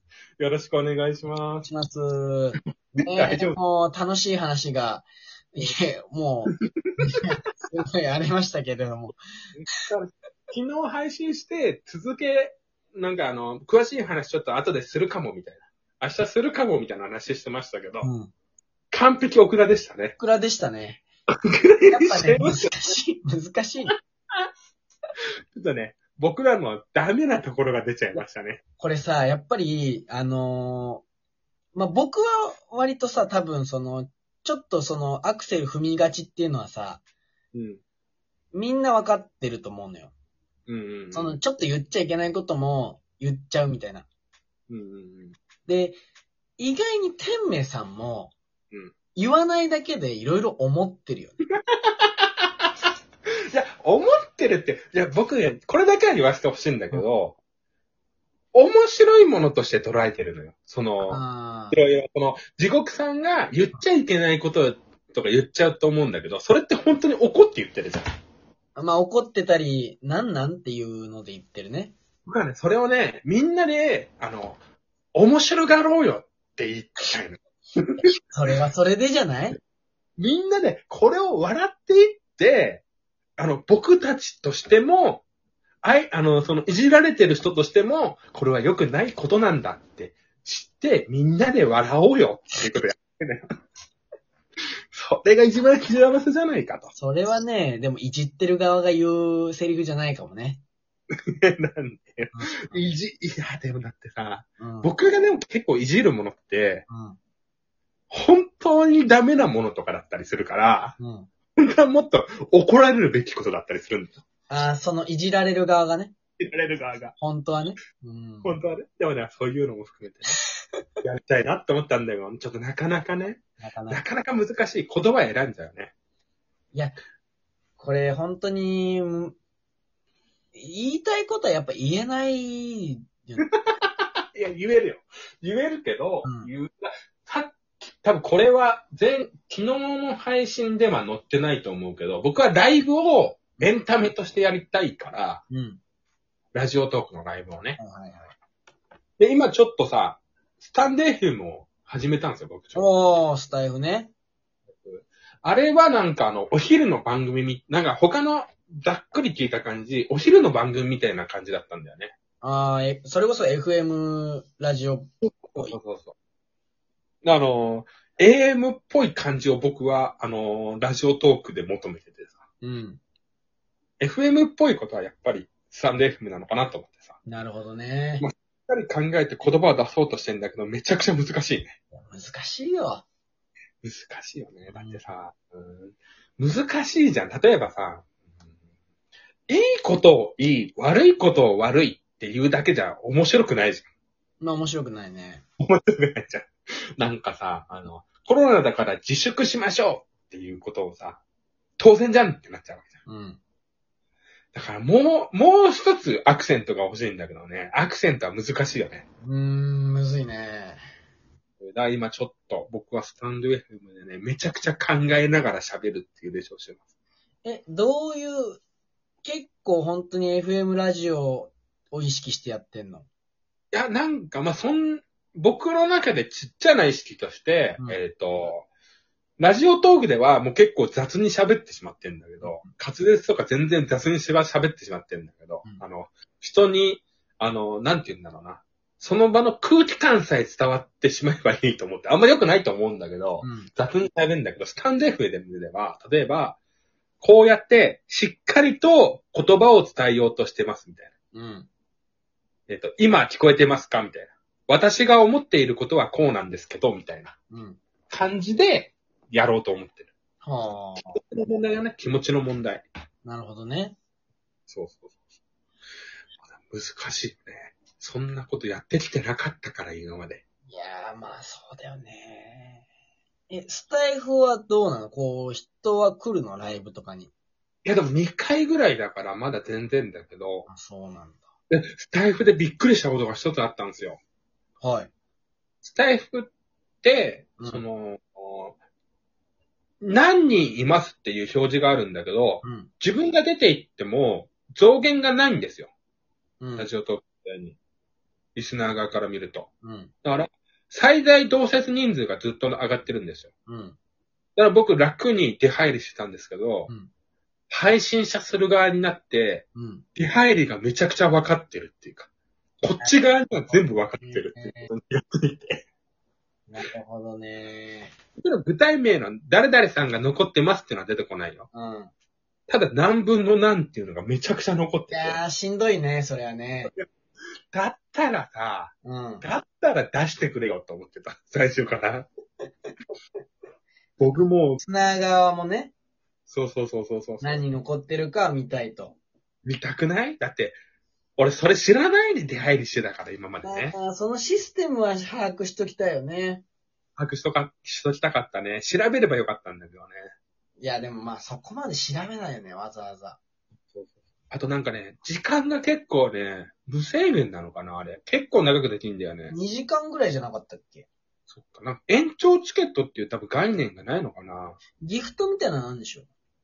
よろしくお願いします。します。ね、 大丈夫もう、楽しい話が、いえ、もう、すごいありましたけれども。昨日配信して、続け、なんかあの、詳しい話ちょっと後でするかもみたいな。明日するかもみたいな話してましたけど、うん。い完璧オクラでしたね。くらでしたね。やっぱね、難 ちしい、難しい。ょっとね、僕らのダメなところが出ちゃいましたね。これさ、やっぱり、あのーまあ、僕は割とさ、多分その、ちょっとその、アクセル踏みがちっていうのはさ、うん。みんなわかってると思うのよ。うんうんうん。その、ちょっと言っちゃいけないことも言っちゃうみたいな。うんうんで、意外に天明さんもうん、言わないだけでいろいろ思ってるよね。うん。いや、思ってるって、いや、僕、これだけは言わせてほしいんだけど、面白いものとして捉えてるのよ。その、あいろいろ、この、地獄さんが言っちゃいけないこととか言っちゃうと思うんだけど、それって本当に怒って言ってるじゃん。ーまあ怒ってたり、なんなんっていうので言ってるね。僕はね、それをね、みんなで、あの、面白がろうよって言いたいの。それはそれでじゃないみんなで、これを笑っていって、あの、僕たちとしても、あい、あの、その、いじられてる人としても、これは良くないことなんだって知って、みんなで笑おうよっていうことやってるのよ。 それが一番幸せじゃないかと。それはね、でもいじってる側が言うセリフじゃないかもね。なんでよ。いじ、いや、でもだってさ、うん。うん僕がでも結構いじるものって、本当にダメなものとかだったりするから、うん。本当はもっと怒られるべきことだったりするんだよ。ああ、そのいじられる側がね。いられる側が。本当はね。うん。本当はね。でもね、そういうのも含めてね、やりたいなって思ったんだけど、ちょっとなかなかね、なかなかな。かなか難しい言葉選んじゃうね。これ本当に、うん言いたいことはやっぱ言えないよね。いや、言えるよ。言えるけど、うん言うさっき、多分これは前、昨日の配信では載ってないと思うけど、僕はライブをエンタメとしてやりたいから、うん。ラジオトークのライブをね。はいはいはい。で、今ちょっとさ、スタンデーフィムを始めたんですよ、僕ちょっと。おー、スタイフね。あれはなんかあの、お昼の番組み、なんか他の、ざっくり聞いた感じ、お昼の番組みたいな感じだったんだよね。ああ、え、それこそ FM ラジオ。そうそうそうそう。あの、AM っぽい感じを僕は、あの、ラジオトークで求めててうん。さ、FM っぽいことはやっぱり、スタンデー FM なのかなと思ってさ、なるほどね。やっぱり考えて言葉を出そうとしてんだけど、めちゃくちゃ難しいね。難しいよ。難しいよね。だってさ、うん、難しいじゃん。例えばさ、うんいいことをいい、悪いことを悪いって言うだけじゃ面白くないじまあ面白くないね。ゃん。面白くないじゃん。 なんかさ、あの、コロナだから自粛しましょうっていうことをさ、当然じゃんってなっちゃうわけじゃん。うん。だからもう、もう一つアクセントが欲しいんだけどね。アクセントは難しいよね。うーん、むずいね。だから今ちょっと僕はスタンド FM でね、めちゃくちゃ考えながら喋るっていう練習をしてます。え、どういう、結構本当に FM ラジオを意識してやってんのいや、なんか、まあ、そん、僕の中でちっちゃな意識として、うんえっ、と、ラジオトークではもう結構雑に喋ってしまってんだけど、滑舌とか全然雑にしば喋ってしまってんだけど、うんあの、人に、あの、なんて言うんだろうな。その場の空気感さえ伝わってしまえばいいと思って、あんま良くないと思うんだけど、うん。雑に喋るんだけど、スタンド FM では、例えば、こうやって、しっかりと言葉を伝えようとしてますみたいな。うん。えっ、と、今聞こえてますかみたいな。私が思っていることはこうなんですけど、みたいなうん。感じでやろうと思ってる。はあ。この問題がね、気持ちの問題。なるほどね。そうそうそうそう。難しいね。そんなことやってきてなかったから、今まで。いやー、まあそうだよね。え、スタイフはどうなのこう、人は来るのライブとかに。いや、でも2回ぐらいだから、まだ全然だけど、あ、そうなんでスタイフでびっくりしたことが一つあったんですよ。だ。はい。スタイフって、うんその、何人いますっていう表示があるんだけど、うん。自分が出て行っても、増減がないんですよ。うん。ラジオトークみたいに。リスナー側から見ると。うん。だから、最大同説人数がずっと上がってるんですよ。うん。だから僕楽に出入りしてたんですけど、うん配信者する側になって、うん。出入りがめちゃくちゃ分かってるっていうか、こっち側には全部分かってるっていうことに気がついて。なるほどね。でも具体名の誰々さんが残ってますっていうのは出てこないよ。うん。ただ何分の何っていうのがめちゃくちゃ残っいてて。やー、しんどいね、それはね。だったらさ、うん。だったら出してくれよと思ってた。 最初から。僕も、スナー側もね、そうそうそうそうそう。何残ってるか見たいと。見たくないだって、俺それ知らないで出入りしてたから、今までね。あーそのシステムは把握しときたいよね。把握しとか、しときたかったね。調べればよかったんだけどね。いや、でもまあそこまで調べないよね、わざわざ。あとなんかね、時間が結構ね、無制限なのかな、あれ。結構長くできんだよね。 2時間ぐらいじゃなかったっけそっか。なんか延長チケットっていう多分概念がないのかな。ギフトみたいなのなんでしょ